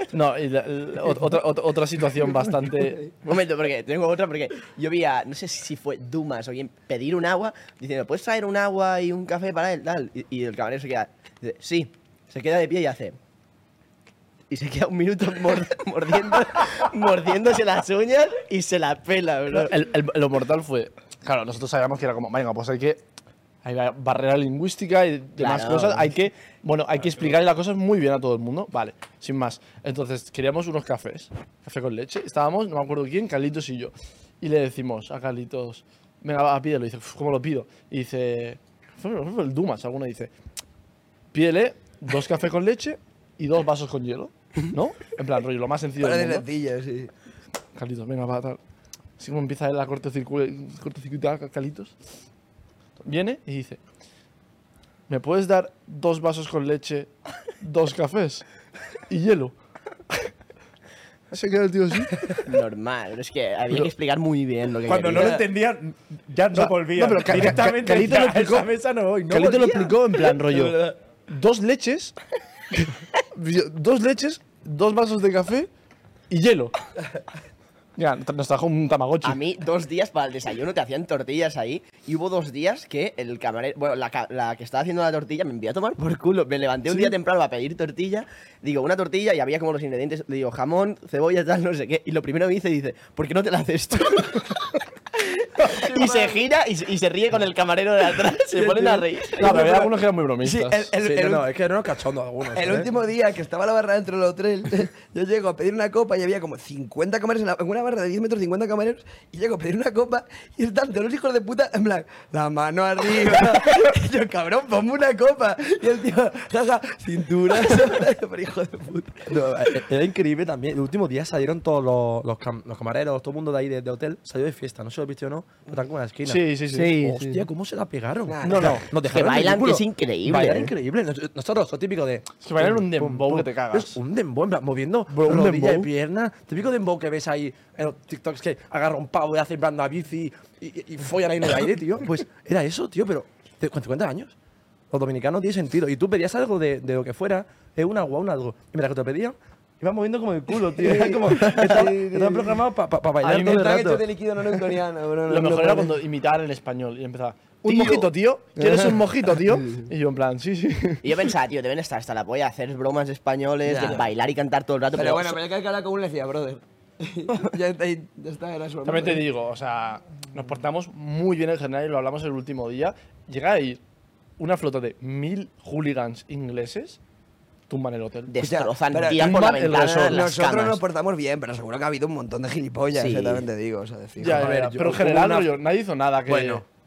No, y la- la- ot- otra, ot- otra situación bastante. Un momento, porque tengo otra, porque yo vi a, no sé si fue Dumas o bien pedir un agua, diciendo, ¿puedes traer un agua y un café para él? Tal. Y, y el camarero se queda, dice, sí, se queda de pie y hace... Y se queda un minuto mord- mordiendo, mordiéndose las uñas y se la pela, bro. El- el- lo mortal fue. Claro, nosotros sabíamos que era como, venga, pues hay que. Hay la barrera lingüística y demás Claro. cosas. Hay que. Bueno, hay que explicarle las cosas muy bien a todo el mundo. Vale, sin más. Entonces, queríamos unos cafés. Café con leche. Estábamos, no me acuerdo quién, Carlitos y yo. Y le decimos a Carlitos, venga, va, pídelo. Y dice, "Uf, ¿cómo lo pido? Y dice, fue fue el Dumas, alguno dice, pídele dos cafés con leche y dos vasos con hielo. ¿No? En plan, rollo, lo más sencillo. Para del de mundo. lentillas, sí. Carlitos, venga, va, tal. Así como empieza él a cortocircu- cortocircuitar a Carlitos. Viene y dice, ¿me puedes dar dos vasos con leche, dos cafés y hielo? Se queda el tío así. Normal, pero es que había Pero- que explicar muy bien lo que Cuando no quería. lo entendían, ya no sea, volvían. no, pero Ca- Ca- Directamente Carlito ya lo a explicó. esa mesa no voy. No Carlitos lo volvían. explicó en plan rollo. Dos leches, dos leches, dos vasos de café y hielo. Ya, nos trajo un tamagotchi. A mí, dos días para el desayuno te hacían tortillas ahí. Y hubo dos días que el camarero. Bueno, la, ca- la que estaba haciendo la tortilla me envió a tomar por culo. Me levanté un día temprano para pedir tortilla. Digo, una tortilla y había como los ingredientes. Le digo, jamón, cebolla, tal, no sé qué. Y lo primero que dice, dice, ¿por qué no te la haces tú? y se gira y, se- y se ríe con el camarero de atrás. Se ponen a reír. No, pero había algunos que eran muy bromistas. el- Sí, el- no, no, es que eran unos cachondos algunos. El ¿eh? último día que estaba la barra dentro del hotel, yo llego a pedir una copa y había como 50 camareros en, la- en una barra de 10 metros, 50 camareros, y llego a pedir una copa y están todos los hijos de puta, en plan, la mano arriba. y yo, cabrón, ponme una copa. Y el tío, jaja, cintura, pero hijo de puta. No, eh, era increíble también. El último día salieron todos los, los, cam- los camareros, todo el mundo de ahí de, de hotel, salió de fiesta. No sé si lo viste o no, pero están como en la esquina. Sí, sí, sí. Hostia, ¿cómo se la pegaron? Nah, no, no, nos que dejaron en bailan, que ridículo. es increíble. Bailar ¿eh? increíble. Nos- Nosotros, lo típico de. Es que bailar pum, un pum, dembow pum. que te cagas. Es un dembow, en plan, moviendo Bro, un rodilla de dembow. pierna. Típico dembow que ves ahí en los TikToks que agarra un pavo y hace en plan una bici y, y- y follan ahí en el aire, tío. Pues era eso, tío, pero. ¿te- ¿Con 50 años? Los dominicanos tiene sentido. Y tú pedías algo de, de lo que fuera, eh, un agua, un algo. Y mira que te lo pedían. Iba moviendo como el culo, tío. Era como. Estaba, estaba programado para A bailar mí me todo el está rato. líquido no coreano, bro. Lo mejor era cuando imitaban el español y empezaba. Un mojito, tío. ¿Quieres un mojito, tío? Y yo en plan, sí, sí. Y yo pensaba, tío, deben estar hasta la polla, hacer bromas españoles, de bailar y cantar todo el rato. Pero bueno, pero hay que hablar como un decía, brother. ya, está, ahí, ya está, era su También te hermano. digo, o sea, nos portamos muy bien en general y lo hablamos el último día. Llega ahí una flota de mil hooligans ingleses, tumban el hotel. destrozan pero tiran por la tumban el ventana resort. las Nosotros camas. nos portamos bien, pero seguro que ha habido un montón de gilipollas, Sí. yo también te digo, o sea, de fijo. Ya, ya, Joder, ya, yo- pero en hubo general, una- rollo, nadie hizo nada que. Bueno,